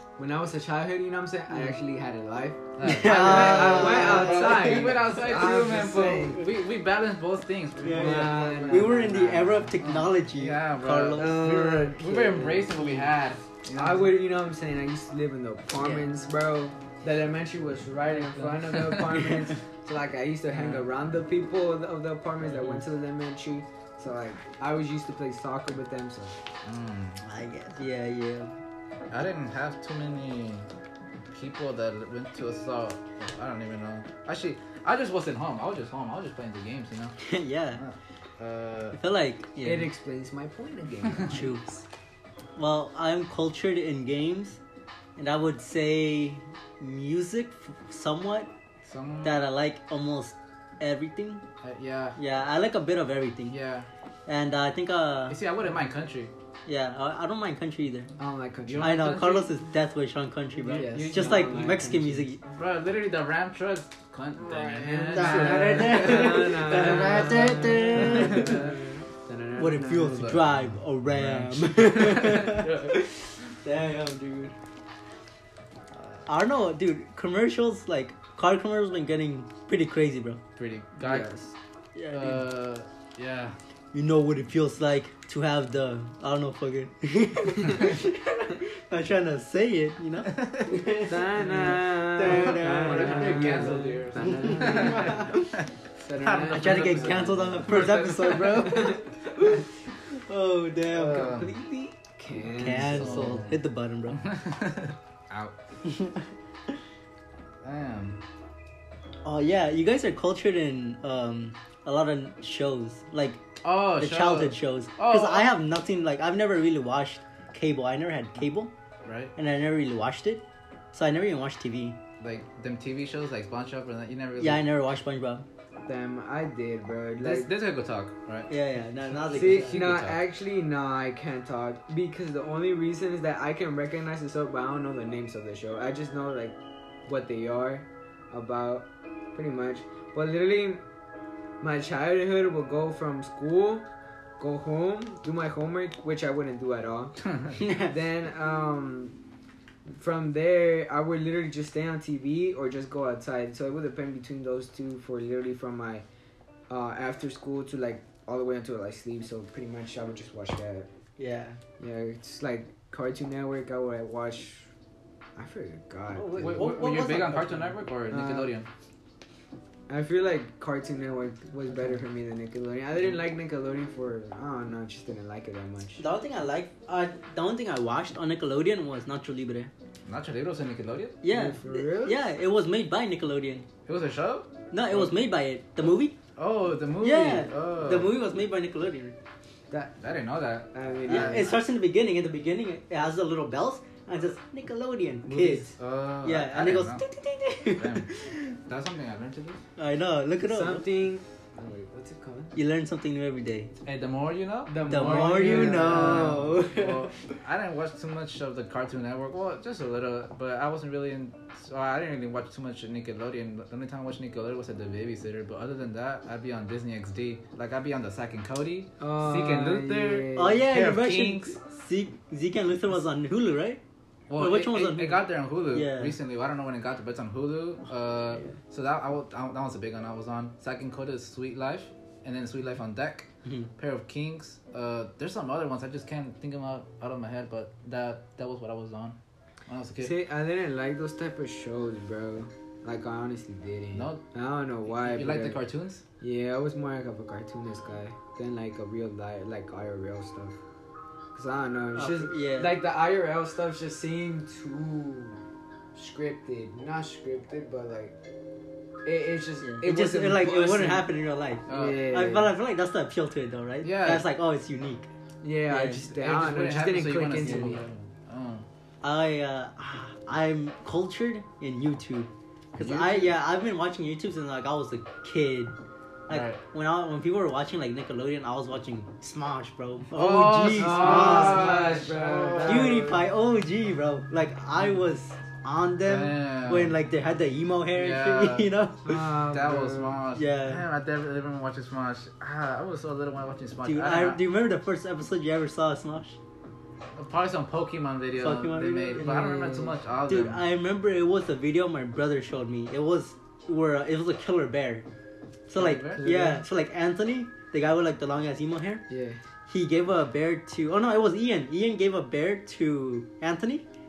when I was a childhood, you know what I'm saying? I Mm. actually had a life. Yeah. I, went, I went Uh, outside. We went outside I'm too, man. just saying. But we, we balanced both things. Yeah, yeah. Nah, nah, We nah. were in the era of technology, Yeah, bro. Uh, Carlos. we, were, Okay. we were embracing what we had. you know? I would, you know what I'm saying? I used to live in the apartments, bro. The elementary was right in front of the apartments. so, like, I used to hang Yeah. around the people of the, of the apartments that went to the elementary. So, like, I was used to play soccer with them. So, Mm. I guess. Yeah, yeah. I didn't have too many people that went to assault. I don't even know. Actually, I just wasn't home. I was just home. I was just playing the games, you know. yeah. Uh, I feel like it yeah. explains my point again. Choose. Well, I'm cultured in games, and I would say music f- somewhat. some. that I like almost everything. uh, yeah. Yeah, I like a bit of everything. Yeah. And uh, I think, uh, You see, I wouldn't mind country. yeah, I, I don't mind country either. I don't like country. You I know country? Carlos is death wish on country, bro. Yes. It's just You like don't like Mexican country. music. Bro, literally the Ram trucks. Cunt. What it feels to Like- drive a ram. Damn, dude. I don't know, dude. Commercials like car commercials been getting pretty crazy, bro. Pretty. Guys. Yes. Yeah, Uh, yeah. You know what it feels like to have the I don't know, fucking. Not trying to say it, you know. Da-na. Da-na. What if they're canceled here or something? that are I not- I tried to get canceled on the first episode, bro. oh damn! Uh, Completely Canceled. canceled. Hit the button, bro. Out. Damn. Oh yeah, you guys are cultured in um, a lot of shows, like Oh, the shout childhood out, shows. Because Oh, I oh. have nothing like I've never really watched cable. I never had cable, right? and I never really watched it, so I never even watched TV. Like them TV shows like SpongeBob and that. You never. Really... Yeah, I never watched SpongeBob. Damn, I did, bro. Like, This, this is a good talk, right? Yeah, yeah, no, not like See, you no, can talk. actually, no, I can't talk because the only reason is that I can recognize the show, but I don't know the names of the show. I just know like what they are about, pretty much. But literally, my childhood would go from school, go home, do my homework, which I wouldn't do at all. then, um, from there, I would literally just stay on TV or just go outside. So it would depend between those two for literally from my uh, after school to like all the way until I sleep. So pretty much I would just watch that. yeah. Yeah, it's like Cartoon Network. I would watch. I forgot. Oh, dude. Were, What- were- what were you was big that on Cartoon cartoon? Network or Uh, Nickelodeon? I feel like Cartoon Network was better for me than Nickelodeon. I didn't like Nickelodeon for I don't know, I just didn't like it that much. The only thing I like, uh, the only thing I watched on Nickelodeon was Nacho Libre. Nacho Libros and Nickelodeon? Yeah, Yeah, for real? yeah, it was made by Nickelodeon. It was a show? No, it was made by it. The movie. Oh, the movie. Yeah, Oh. the movie was made by Nickelodeon. That I didn't know that. I mean, uh, Yeah, I- it starts in the beginning. In the beginning, it has the little bells and it says Nickelodeon kids. Oh, yeah, I, I and it didn't goes. know. "Ting, ting, ting, ting." That's something I learned today. I know. Look it up. something. Oh, wait, what's it called? You learn something new every day. Hey, the more you know. The more you know. well, I didn't watch too much of the Cartoon Network. Well, just a little, but I wasn't really in. So I didn't really watch too much Nickelodeon. The only time I watched Nickelodeon was at the babysitter. But other than that, I'd be on Disney XD. Like I'd be on the Zack and Cody, Oh, Seek and Luther. yeah. oh yeah, Pair your of version. Kings. Zeke, Zeke and Luther was on Hulu, right? Well, Wait, which it, one was it, on it Hulu? got there on Hulu Yeah. recently. Well, I don't know when it got there, but it's on Hulu. Uh, So that I, wa- I, that was a big one I was on. Zack and Coda's Sweet Life, and then Sweet Life on Deck. Mhm. Pair of Kings. Uh, there's some other ones I just can't think of out, out of my head, but that that was what I was on when I was a kid. See, I didn't like those type of shows, bro. Like I honestly didn't. No? I don't know why. you like the but- cartoons? Yeah, I was more like of a cartoonist guy than like a real life, like IRL stuff. Cause I don't know, it's Oh, just yeah. like the IRL stuff just seemed too scripted. Not scripted, but like it, it's just Yeah. It, it, just wasn't it, like it buzzing. wouldn't happen in real life. Uh, yeah, I, but I feel like that's the appeal to it, though, right? Yeah. That's like, oh, it's unique. yeah, I yeah. just, It I don't know, it wouldn't just happen, didn't so you click wanna see into it. me. Oh. I uh, I'm cultured in YouTube because YouTube? I yeah I've been watching YouTube since like I was a kid. Like Right. when I when people were watching like Nickelodeon, I was watching Smash, bro. OG Oh, Smash, Smash, bro. bro. PewDiePie, OG, bro. Like I was on them Mm. Damn. when like they had the emo hair and Yeah. shit, you know. Ah, That was bro. Smosh. Yeah. Damn, I definitely remember watching Smosh. Ah, I was so little when watching Smosh. Dude, I don't I, know. do you remember the first episode you ever saw of Smash? Probably some Pokemon video Pokemon they video? made, but I don't remember too much of Dude, them. I remember it was a video my brother showed me. It was where uh, it was a killer bear. So like Killer bear? yeah, so like Anthony, the guy with like the long ass emo hair, Yeah. he gave a bear to oh no, it was Ian. Ian gave a bear to Anthony,